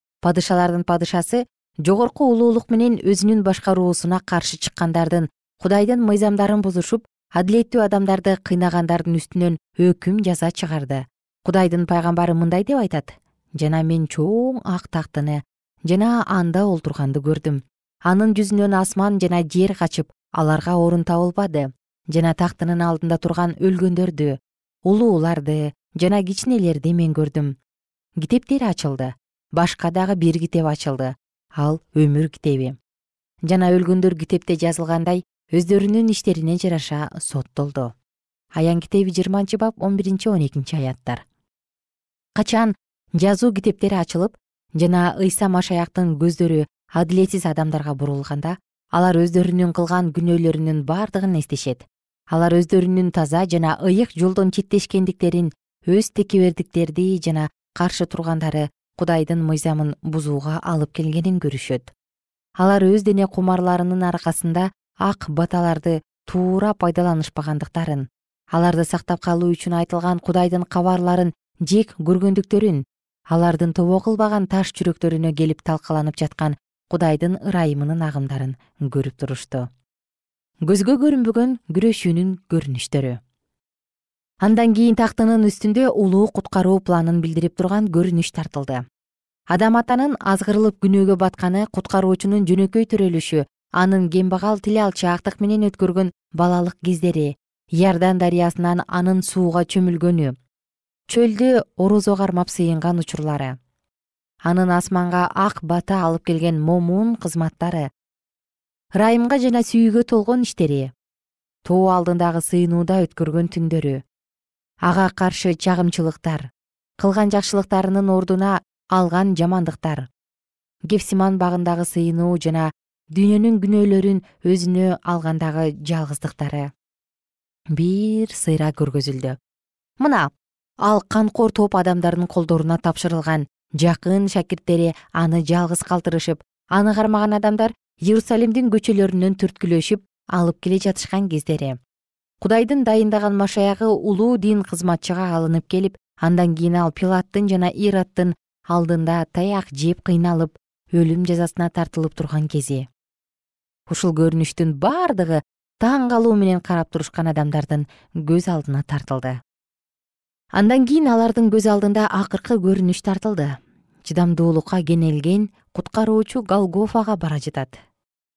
Падышалардын падышасы жогорку улуулук менен өзүнүн башкаруусуна каршы чыккандардын кудайдын мыйзамдарын бузушуп адилеттүү адамдарды кыйнагандардын үстүнөн өкүм жаза чыгарды. Кудайдын пайгамбары мындай деп айтат. Жана мен чоң ак тактыны жана анда олтурганды көрдүм. Анын жүзүнөн асман жана жер качып аларга орун табылбады. Жана тактынын алдында турган өлгөндөрдү улууларды жана кичинелерди мен көрдүм. Китептер ачылды. Башка дагы бир китеп ачылды. Ал өмүр китеби жана өлгөндөр китепте жазылгандай өздөрүнүн иштерине жараша соттолду. Аян китеби жыйырманчы бап он биринчи он экинчи аяттар качан жазуу китептери ачылып жана ыйса машаяктын көздөрү адилетсиз адамдарга бурулганда алар өздөрүнүн кылган күнөөлөрүнүн бардыгын эстешет. Алар өздөрүнүн таза жана ыйык жолдон четтешкендиктерин өз текебердиктерди жана каршы тургандары кудайдын мыйзамын бузууга алып келгенин көрүшөт. Алар өз дене кумарларынын аркасында ак баталарды туура пайдаланышпагандыктарын аларды сактап калуу үчүн айтылган кудайдын кабарларын жек көргөндүктөрүн алардын тобо кылбаган таш жүрөктөрүнө келип талкаланып жаткан кудайдын ырайымынын агымдарын көрүп турушту. Көзгө көрүнбөгөн күрөшүүнүн көрүнүштөрү. Андан кийин тактынын үстүндө улуу куткаруу планын билдирип турган көрүнүш тартылды. Адам атанын азгырылып күнөөгө батканы куткаруучунун жөнөкөй төрөлүшү анын кембагал тил алчаактык менен өткөргөн балалык кездери иордан дарыясынан анын сууга чөмүлгөнү чөлдө орозо кармап сыйынган учурлары анын асманга ак бата алып келген момун кызматтары ырайымга жана сүйүүгө толгон иштери тоо алдындагы сыйынууда өткөргөн түндөрү ага каршы чагымчылыктар кылган жакшылыктарынын ордуна алган жамандыктар гефсиман багындагы сыйынуу жана дүйнөнүн күнөөлөрүн өзүнө алгандагы жалгыздыктары. Бир сыйра көргөзүлдү. Мына ал канкор топ адамдардын колдоруна тапшырылган жакын шакирттери аны жалгыз калтырышып аны кармаган адамдар иерусалимдин көчөлөрүнөн түрткүлөшүп алып келе жатышкан кездери. Кудайдын дайындаган машаягы улуу дин кызматчыга алынып келип андан кийин ал пилаттын жана ироддун алдында таяк жеп кыйналып өлүм жазасына тартылып турган кези ушул көрүнүштүн бардыгы таң калуу менен карап турушкан адамдардын көз алдына тартылды. Андан кийин алардын көз алдында акыркы көрүнүш тартылды. Чыдамдуулукка кенелген куткаруучу голгофага бара жатат.